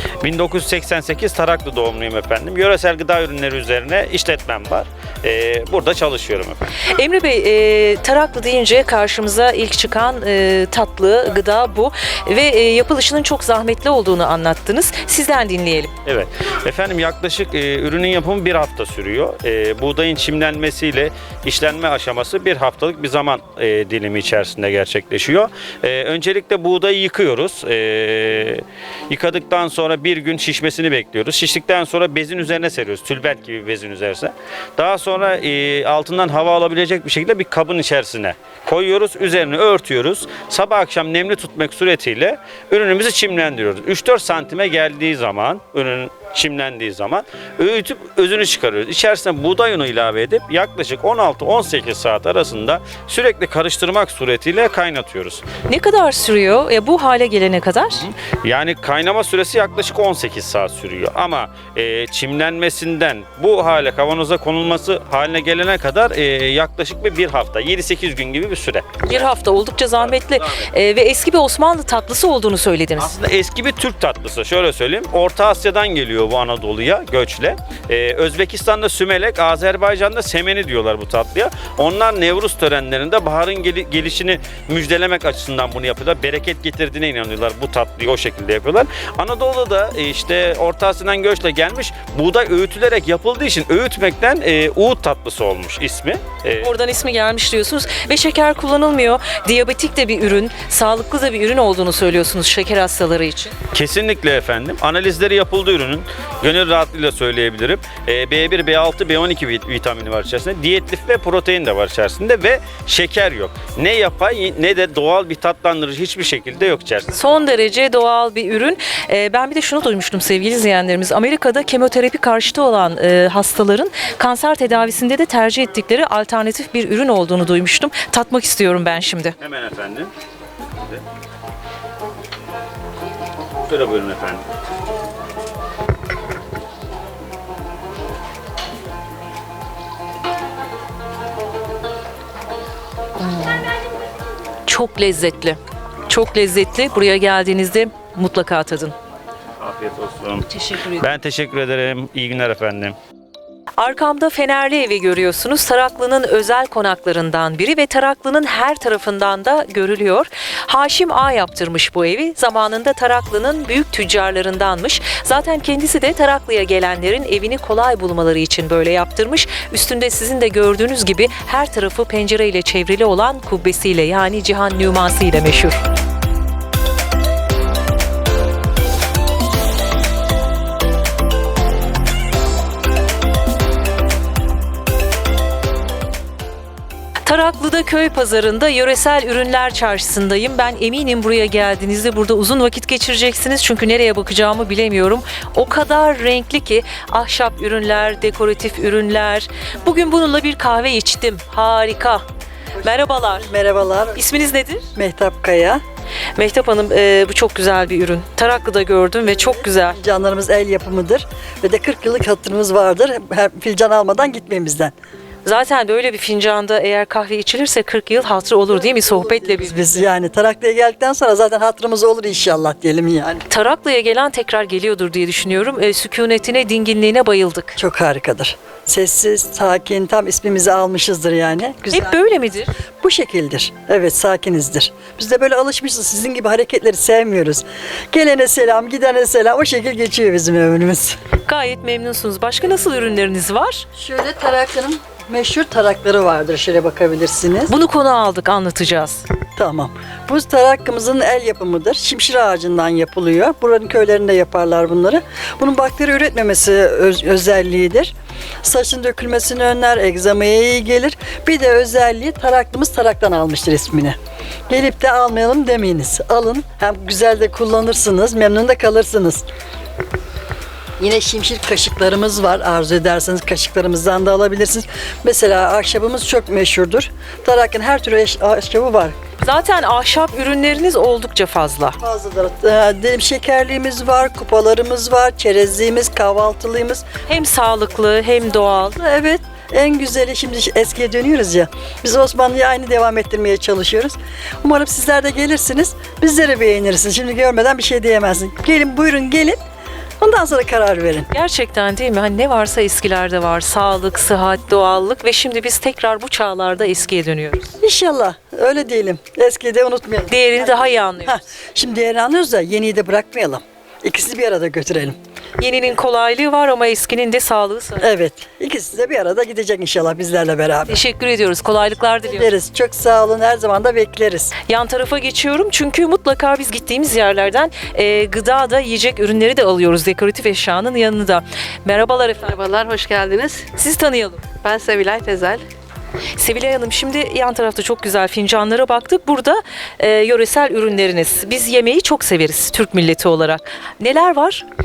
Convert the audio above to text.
1988 Taraklı doğumluyum efendim. Yöresel gıda ürünleri üzerine işletmem var. Ee, burada çalışıyorum efendim. Emre Bey, e, Taraklı deyince karşımıza ilk çıkan e, tatlı gıda bu ve e, yapılışının çok zahmetli olduğunu anlattınız. Sizden dinleyelim. Evet. Efendim yaklaşık e, ürünün yapımı bir hafta sürüyor. E, buğdayın çimlenmesiyle işlenme aşaması bir haftalık bir zaman e, dilimi içerisinde gerçekleşiyor. E, öncelikle buğdayı yıkıyoruz. E, yıkadıktan sonra bir gün şişmesini bekliyoruz. Şiştikten sonra bezin üzerine seriyoruz. Tülbent gibi bezin üzerine. Daha sonra e, altından hava alabilecek bir şekilde bir kabın içerisine koyuyoruz. Üzerine örtüyoruz. Sabah akşam nemli tutmak suretiyle ürünümüzü çimlendiriyoruz. 3-4 santime geldiği zaman ürünün çimlendiği zaman öğütüp özünü çıkarıyoruz. İçerisine buğday unu ilave edip yaklaşık 16-18 saat arasında sürekli karıştırmak suretiyle kaynatıyoruz. Ne kadar sürüyor e, bu hale gelene kadar? Yani kaynama süresi yaklaşık 18 saat sürüyor. Ama e, çimlenmesinden bu hale kavanoza konulması haline gelene kadar e, yaklaşık bir, bir hafta, 7-8 gün gibi bir süre. Bir hafta oldukça zahmetli E, ve eski bir Osmanlı tatlısı olduğunu söylediniz. Aslında eski bir Türk tatlısı. Şöyle söyleyeyim. Orta Asya'dan geliyor bu Anadolu'ya göçle. Ee, Özbekistan'da sümelek, Azerbaycan'da semeni diyorlar bu tatlıya. Onlar Nevruz törenlerinde baharın geli- gelişini müjdelemek açısından bunu yapıyorlar. Bereket getirdiğine inanıyorlar. Bu tatlıyı o şekilde yapıyorlar. Anadolu'da da e, işte Orta Asya'dan göçle gelmiş. Buğday öğütülerek yapıldığı için öğütmekten e, Uğut tatlısı olmuş ismi. E, Oradan ismi gelmiş diyorsunuz ve şeker kullanılmıyor. Diyabetik de bir ürün, sağlıklı da bir ürün olduğunu söylüyorsunuz şeker hastaları için. Kesinlikle efendim. Analizleri yapıldı ürünün. Gönül rahatlığıyla söyleyebilirim. Ee, B1, B6, B12 vit- vitamini var içerisinde. Diyet lif ve protein de var içerisinde ve şeker yok. Ne yapay ne de doğal bir tatlandırıcı hiçbir şekilde yok içerisinde. Son derece doğal bir ürün. Ee, ben bir de şunu duymuştum sevgili izleyenlerimiz. Amerika'da kemoterapi karşıtı olan e, hastaların kanser tedavisinde de tercih ettikleri alternatif bir ürün olduğunu duymuştum. Tatmak istiyorum ben şimdi. Hemen efendim. Şöyle buyurun efendim. Çok lezzetli. Çok lezzetli. Buraya geldiğinizde mutlaka tadın. Afiyet olsun. Teşekkür ederim. Ben teşekkür ederim. İyi günler efendim. Arkamda Fenerli evi görüyorsunuz. Taraklı'nın özel konaklarından biri ve Taraklı'nın her tarafından da görülüyor. Haşim A yaptırmış bu evi. Zamanında Taraklı'nın büyük tüccarlarındanmış. Zaten kendisi de Taraklı'ya gelenlerin evini kolay bulmaları için böyle yaptırmış. Üstünde sizin de gördüğünüz gibi her tarafı pencereyle çevrili olan kubbesiyle yani cihan nüması ile meşhur. Taraklı'da köy pazarında yöresel ürünler çarşısındayım. Ben eminim buraya geldiğinizde burada uzun vakit geçireceksiniz. Çünkü nereye bakacağımı bilemiyorum. O kadar renkli ki ahşap ürünler, dekoratif ürünler. Bugün bununla bir kahve içtim. Harika. Merhabalar. Merhabalar, İsminiz nedir? Mehtap Kaya. Mehtap Hanım e, bu çok güzel bir ürün. Taraklı'da gördüm ve çok güzel. Canlarımız el yapımıdır ve de 40 yıllık hatırımız vardır. Her filcan almadan gitmemizden. Zaten böyle bir fincanda eğer kahve içilirse 40 yıl hatırı olur değil mi sohbetle biz. Biz yani Taraklı'ya geldikten sonra zaten hatırımız olur inşallah diyelim yani. Taraklı'ya gelen tekrar geliyordur diye düşünüyorum. E, sükunetine, dinginliğine bayıldık. Çok harikadır. Sessiz, sakin, tam ismimizi almışızdır yani. Güzel. Hep böyle midir? Bu şekildir. Evet, sakinizdir. Biz de böyle alışmışız. Sizin gibi hareketleri sevmiyoruz. Gelene selam, gidene selam. O şekil geçiyor bizim ömrümüz. Gayet memnunsunuz. Başka nasıl ürünleriniz var? Şöyle Taraklı'nın meşhur tarakları vardır. Şöyle bakabilirsiniz. Bunu konu aldık, anlatacağız. Tamam. Bu tarakkımızın el yapımıdır. Şimşir ağacından yapılıyor. Buranın köylerinde yaparlar bunları. Bunun bakteri üretmemesi öz- özelliğidir. Saçın dökülmesini önler, egzamaya iyi gelir. Bir de özelliği taraklımız taraktan almıştır ismini. Gelip de almayalım demeyiniz. Alın. Hem güzel de kullanırsınız, memnun da kalırsınız. Yine şimşir kaşıklarımız var. Arzu ederseniz kaşıklarımızdan da alabilirsiniz. Mesela ahşabımız çok meşhurdur. Tarak'ın her türlü ahşabı var. Zaten ahşap ürünleriniz oldukça fazla. Fazladır. Ee, dedim şekerliğimiz var, kupalarımız var, çerezliğimiz, kahvaltılığımız. Hem sağlıklı hem doğal. Evet. En güzeli şimdi eskiye dönüyoruz ya. Biz Osmanlı'yı aynı devam ettirmeye çalışıyoruz. Umarım sizler de gelirsiniz. Bizleri beğenirsiniz. Şimdi görmeden bir şey diyemezsin. Gelin buyurun gelin. Ondan sonra karar verin. Gerçekten değil mi? Hani ne varsa eskilerde var. Sağlık, sıhhat, doğallık ve şimdi biz tekrar bu çağlarda eskiye dönüyoruz. İnşallah öyle diyelim. Eskiyi de unutmayalım. Değerini daha iyi anlıyoruz. Ha, şimdi diğerini anlıyoruz da yeniyi de bırakmayalım. İkisini bir arada götürelim. Yeninin kolaylığı var ama eskinin de sağlığı sağ. Evet. İkisi de bir arada gidecek inşallah bizlerle beraber. Teşekkür ediyoruz. Kolaylıklar diliyorum. Bekleriz. Çok sağ olun. Her zaman da bekleriz. Yan tarafa geçiyorum çünkü mutlaka biz gittiğimiz yerlerden e, gıda da yiyecek ürünleri de alıyoruz dekoratif eşyanın yanında. Merhabalar efendim. Merhabalar, hoş geldiniz. Sizi tanıyalım. Ben Sevilay Tezel. Sevilay Hanım şimdi yan tarafta çok güzel fincanlara baktık. Burada e, yöresel ürünleriniz. Biz yemeği çok severiz Türk milleti olarak. Neler var?